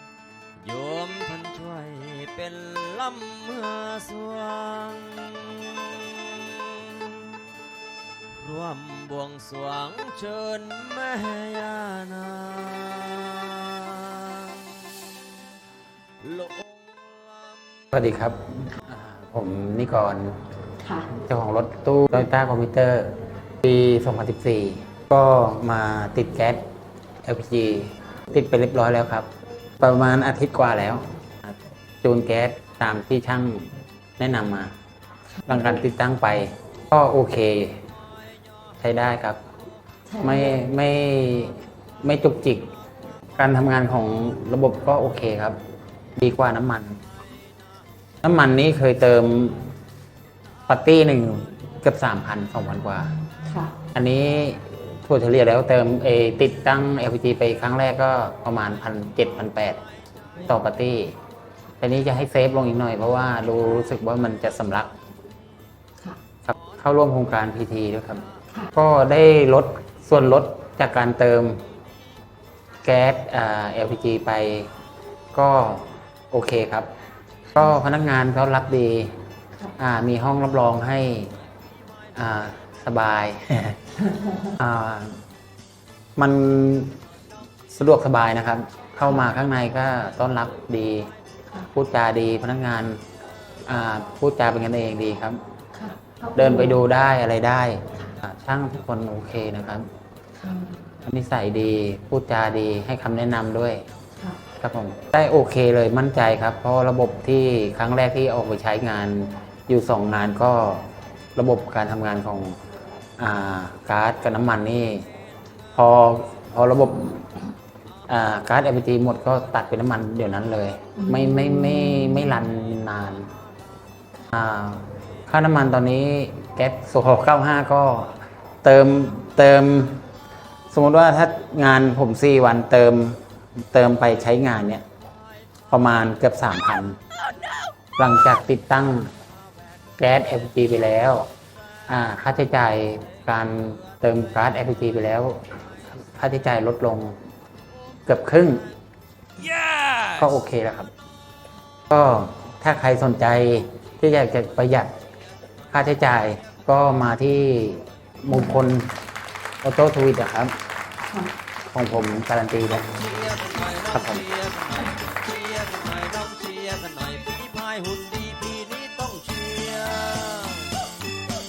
โยมท่านช่วยเป็นลำเมื่อสวง ร่วมบวงสรวงเชิญแม่ยานางลงลำสวัสดีครับอ่าผมนิกรค่ะเจ้าของรถตู้โตโยต้าคอมพิวเตอร์ ปี 2014 ก็มาติดแก๊ส LPG ติดไปเรียบร้อยแล้วครับ ประมาณอาทิตย์กว่าแล้ว จูนแก๊สตามที่ช่างแนะนำมาหลังการติดตั้งไป ก็โอเค ใช้ได้ครับ ไม่ไม่ไม่จุกจิก การทำงานของระบบก็โอเคครับ ดีกว่าน้ำมัน น้ำมันนี้เคยเติมปาร์ตี้หนึ่งเกือบสามพันสองพันกว่าค่ะอันนี้ ทั่วเฉลี่ยแล้วเติมเออติดตั้ง LPG ไปครั้งแรกก็ประมาณพันเจ็ดพันแปดต่อปาร์ตี้แต่นี้จะให้เซฟลงอีกหน่อยเพราะว่ารู้สึกว่ามันจะสำลักค่ะครับเข้าร่วมโครงการ PT ด้วยครับค่ะก็ได้ลดส่วนลดจากการเติมแก๊สอ่า LPG ไปก็โอเคครับ ก็พนักงานเขารับดีค่ะอ่ามีห้องรับรองให้อ่า สบายอ่ามันสะดวกสบายนะครับ เข้ามาข้างในก็ต้อนรับดีค่ะพูดจาดีพนักงานอ่าพูดจาเป็นกันเองดีครับค่ะเดินไปดูได้อะไรได้อ่าช่างทุกคนโอเคนะครับค่ะนิสัยดีพูดจาดีให้คำแนะนำด้วยค่ะครับผมได้โอเคเลยมั่นใจครับ เพราะระบบที่ครั้งแรกที่ออกไปใช้งานอยู่สองงานก็ระบบการทำงานของอา ก๊าซกับน้ำมันนี่พอพอระบบอ่าก๊าซ LPG หมดก็ตัดเป็นน้ำมันเดี๋ยวนั้นเลย ไม่ไม่ไม่ไม่รันนานอ่าค่าน้ำมันตอนนี้แก๊สโซฮอล95 ก็เติมเติม สมมติว่าถ้างานผมสี่วันเติมเติมไปใช้งานเนี่ยประมาณเกือบสามพันหลังจากติดตั้งแก๊ส LPG ไปแล้วอ่า ค่าใช้จ่ายการเติมก๊าซ LPG ไปแล้ว ค่าใช้จ่ายลดลงเกือบครึ่งก็โอเคแล้วครับ ก็ถ้าใครสนใจที่อยากจะประหยัดค่าใช้จ่ายก็มาที่มงคลออโต้ทวิตครับค่ะของผมการันตีเลยครับผม